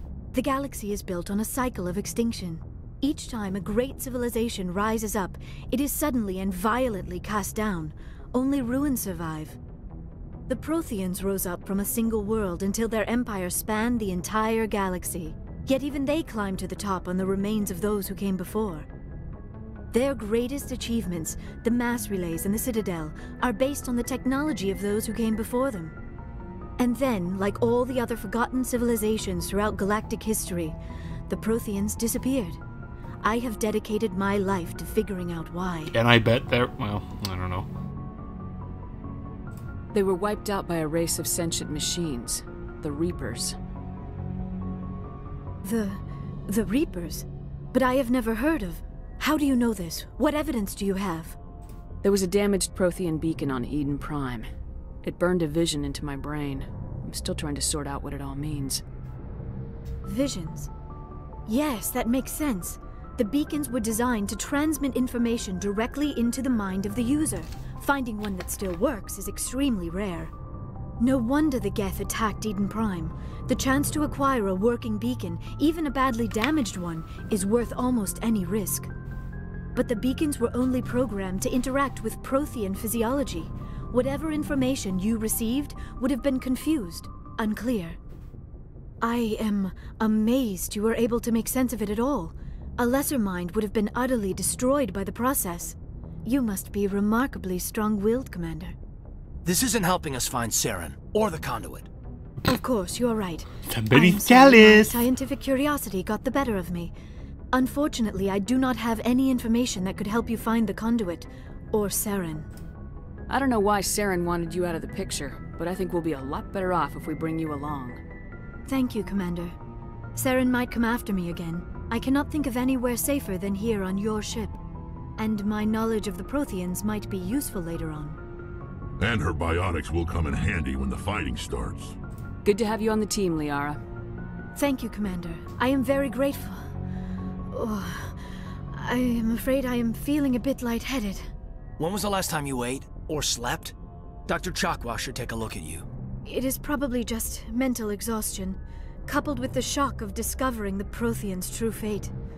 The galaxy is built on a cycle of extinction. Each time a great civilization rises up, it is suddenly and violently cast down. Only ruins survive. The Protheans rose up from a single world until their empire spanned the entire galaxy. Yet even they climbed to the top on the remains of those who came before. Their greatest achievements, the mass relays and the Citadel, are based on the technology of those who came before them. And then, like all the other forgotten civilizations throughout galactic history, the Protheans disappeared. I have dedicated my life to figuring out why. And I bet they're, well, I don't know. They were wiped out by a race of sentient machines, the Reapers. The. the Reapers? But I have never heard of. How do you know this? What evidence do you have? There was a damaged Prothean beacon on Eden Prime. It burned a vision into my brain. I'm still trying to sort out what it all means. Visions. Yes, that makes sense. The beacons were designed to transmit information directly into the mind of the user. Finding one that still works is extremely rare. No wonder the Geth attacked Eden Prime. The chance to acquire a working beacon, even a badly damaged one, is worth almost any risk. But the beacons were only programmed to interact with Prothean physiology. Whatever information you received would have been confused, unclear. I am amazed you were able to make sense of it at all. A lesser mind would have been utterly destroyed by the process. You must be remarkably strong-willed, Commander. This isn't helping us find Saren or the conduit. Of course, you're right. Somebody's I'm sorry my jealous. scientific curiosity got the better of me. Unfortunately, I do not have any information that could help you find the conduit or Saren. I don't know why Saren wanted you out of the picture, but I think we'll be a lot better off if we bring you along. Thank you, Commander. Saren might come after me again. I cannot think of anywhere safer than here on your ship. And my knowledge of the Protheans might be useful later on. And her biotics will come in handy when the fighting starts. Good to have you on the team, Liara. Thank you, Commander. I am very grateful. Oh, I am afraid I am feeling a bit lightheaded. When was the last time you ate or slept? Dr. Chakwas should take a look at you. It is probably just mental exhaustion, coupled with the shock of discovering the Protheans' true fate.